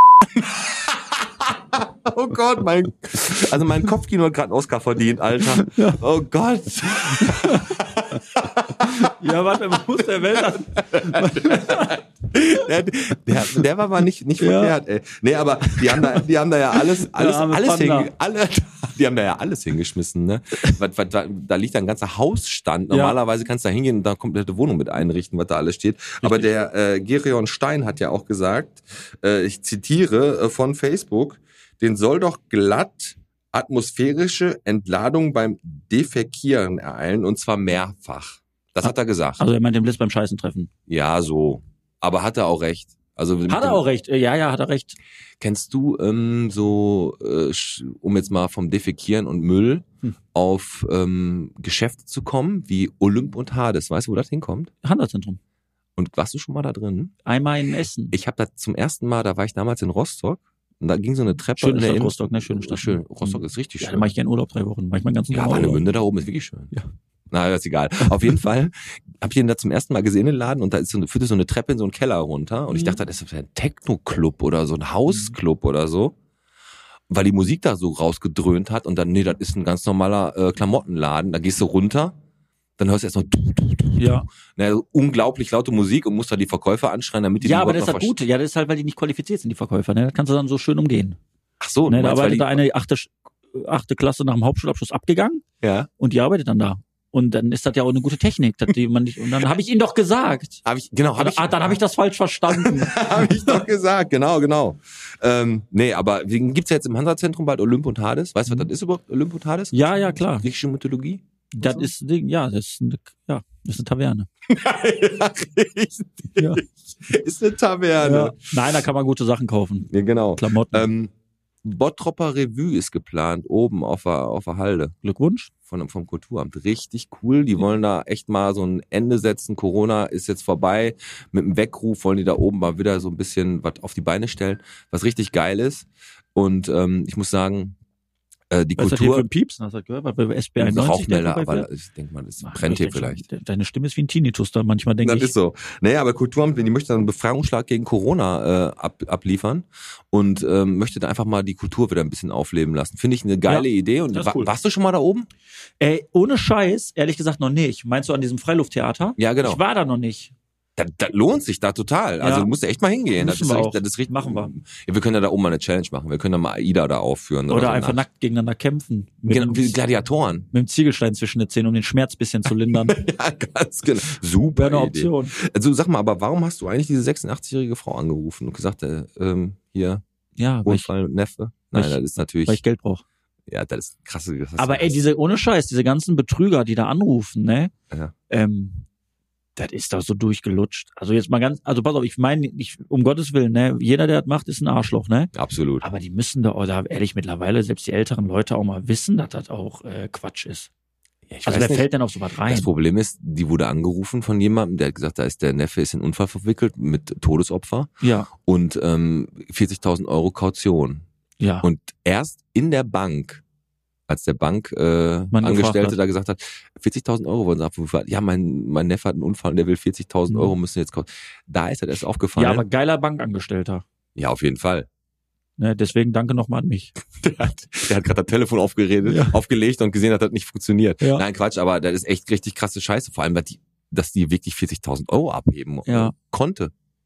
Oh Gott, mein, also mein Kopfkino hat gerade einen Oscar verdient, Alter. Oh Gott. Ja, warte, man muss der Welt an. Der, der, der war mal nicht, nicht Ja. verkehrt, ey. Nee, aber die haben da, die haben da ja alles, alles, arme alles, Panda. hinge, alle, die haben da ja alles hingeschmissen, ne? Was, was, was, da liegt da ein ganzer Hausstand. Ja. Normalerweise kannst du da hingehen und da komplette Wohnung mit einrichten, was da alles steht. Aber der äh, Gerion Stein hat ja auch gesagt, äh, ich zitiere äh, von Facebook, den soll doch glatt atmosphärische Entladung beim Defekieren ereilen und zwar mehrfach. Das hat er gesagt. Also er meint den Blitz beim Scheißen treffen. Ja, so. Aber hat er auch recht. Also mit Hat dem- er auch recht. Äh, Ja, ja, hat er recht. Kennst du ähm, so, äh, sch- um jetzt mal vom Defekieren und Müll Hm. auf ähm, Geschäfte zu kommen, wie Olymp und Hades? Weißt du, wo das hinkommt? Handelszentrum. Und warst du schon mal da drin? Einmal in Essen. Ich habe das zum ersten Mal, da war ich damals in Rostock und da ging so eine Treppe Schöne in der Stadt, Innenstadt. Rostock, ne? Schöne Stadt. Schön. Rostock ist richtig ja, schön. dann mach ich gerne Urlaub drei Wochen. Mach ich meinen ganzen Ja, Sommer Urlaub. Warnemünde da oben ist wirklich schön. Ja. Na, ist egal. Auf jeden Fall habe ich den da zum ersten Mal gesehen, den Laden, und da ist so eine, führte so eine Treppe in so einen Keller runter. Und ich Mhm. dachte, das ist ein Techno-Club oder so ein Hausclub oder so. Weil die Musik da so rausgedröhnt hat und dann, nee, das ist ein ganz normaler äh, Klamottenladen. Da gehst du runter, dann hörst du erstmal Ja, na, so unglaublich laute Musik und musst da die Verkäufer anschreien, damit die ja die aber das überhaupt ist halt noch gut. Ja, das ist halt, weil die nicht qualifiziert sind, die Verkäufer. Ne? Das kannst du dann so schön umgehen. verstehen. Ach so, Ne? ne, Da meinst, weil arbeitet die, da eine achte, Sch- achte Klasse nach dem Hauptschulabschluss abgegangen ja. und die arbeitet dann da. Und dann ist das ja auch eine gute Technik, dass die man nicht. Und dann habe ich ihn doch gesagt. Hab ich, genau, hab ich, ah, dann habe ich das falsch verstanden. Habe ich doch gesagt, genau, genau. Ähm, nee, aber wegen- gibt's ja jetzt im Hansa-Zentrum bald Olymp und Hades. Weißt du, was das ist überhaupt, Olymp und Hades? Mhm. Ja, ja, klar. Griechische Mythologie? Das so? ist ein Ding, ja, das ist eine, ja, das ist eine Taverne. ja, richtig. Ja. Ist eine Taverne. Ja. Nein, da kann man gute Sachen kaufen. Ja, genau. Klamotten. Ähm, Bottropper Revue ist geplant, oben auf der, auf der Halde. Glückwunsch. Von, vom Kulturamt. Richtig cool. Mhm. Die wollen da echt mal so ein Ende setzen. Corona ist jetzt vorbei. Mit einem Weckruf wollen die da oben mal wieder so ein bisschen was auf die Beine stellen, was richtig geil ist. Und ähm, ich muss sagen, äh, die Was ist das hier Kultur. für ein Pieps? Hast du das gehört? Weil bei SB 91 der Rauchmelder, vorbeifährt. aber ich denke mal, das brennt hier Ach, vielleicht. de- Deine Stimme ist wie ein Tinnitus da manchmal, denke Das ich. ist so. Naja, aber Kulturamt, die möchte dann einen Befreiungsschlag gegen Corona äh, ab, abliefern und ähm, möchte da einfach mal die Kultur wieder ein bisschen aufleben lassen. Finde ich eine geile Idee. Und das ist wa- cool. warst du schon mal da oben? Ey, ohne Scheiß, ehrlich gesagt noch nicht. Meinst du an diesem Freilufttheater? Ja, genau. Ich war da noch nicht. Das, das lohnt sich da total. Also Ja. du musst da echt mal hingehen. Das Müssen ist, wir echt, auch. das ist richtig. Machen wir. Ja, wir können ja da oben mal eine Challenge machen. Wir können da mal AIDA da aufführen. Oder so einfach nach- nackt gegeneinander kämpfen. Mit, Genau, wie mit Gladiatoren. dem Ziegelstein zwischen den Zähnen, um den Schmerz bisschen zu lindern. Ja, ganz genau. Wäre Super eine Idee. Option. Also sag mal, aber warum hast du eigentlich diese 86-jährige Frau angerufen und gesagt, äh, ähm, hier, Ja, weil ich, Unfall mit Neffe? Nein, ich- das ist natürlich, weil ich Geld brauche. ja, das ist krasse. Das ist Aber ey, diese ohne Scheiß, diese ganzen Betrüger, die da anrufen, ne? Ja. Ähm, das ist doch so durchgelutscht. Also jetzt mal ganz, also pass auf, ich meine, ich, um Gottes Willen, ne, jeder, der das macht, ist ein Arschloch, ne? Absolut. Aber die müssen da, oder ehrlich, mittlerweile selbst die älteren Leute auch mal wissen, dass das auch äh, Quatsch ist. Ich also weiß wer nicht. fällt denn auf sowas rein? Das Problem ist, die wurde angerufen von jemandem, der hat gesagt, da ist der Neffe ist in einen Unfall verwickelt mit Todesopfer Ja, und ähm, 40.000 Euro Kaution. ja. Und erst in der Bank, als der Bank äh, Man gefragt Angestellte hat. da gesagt hat, 40.000 Euro wollen sie abrufen. Ja, mein, mein Neffe hat einen Unfall und der will 40.000 Mhm. Euro, müssen jetzt kaufen. Da ist halt erst ja, aufgefallen. aber geiler Bankangestellter. ja auf jeden Fall. Ne, deswegen danke nochmal an mich. Der hat, der hat gerade das Telefon aufgeredet, Ja. aufgelegt und gesehen, dass das nicht funktioniert. Ja. Nein, Quatsch, aber das ist echt richtig krasse Scheiße. Vor allem, dass die, dass die wirklich 40.000 Euro abheben äh, Ja. konnte.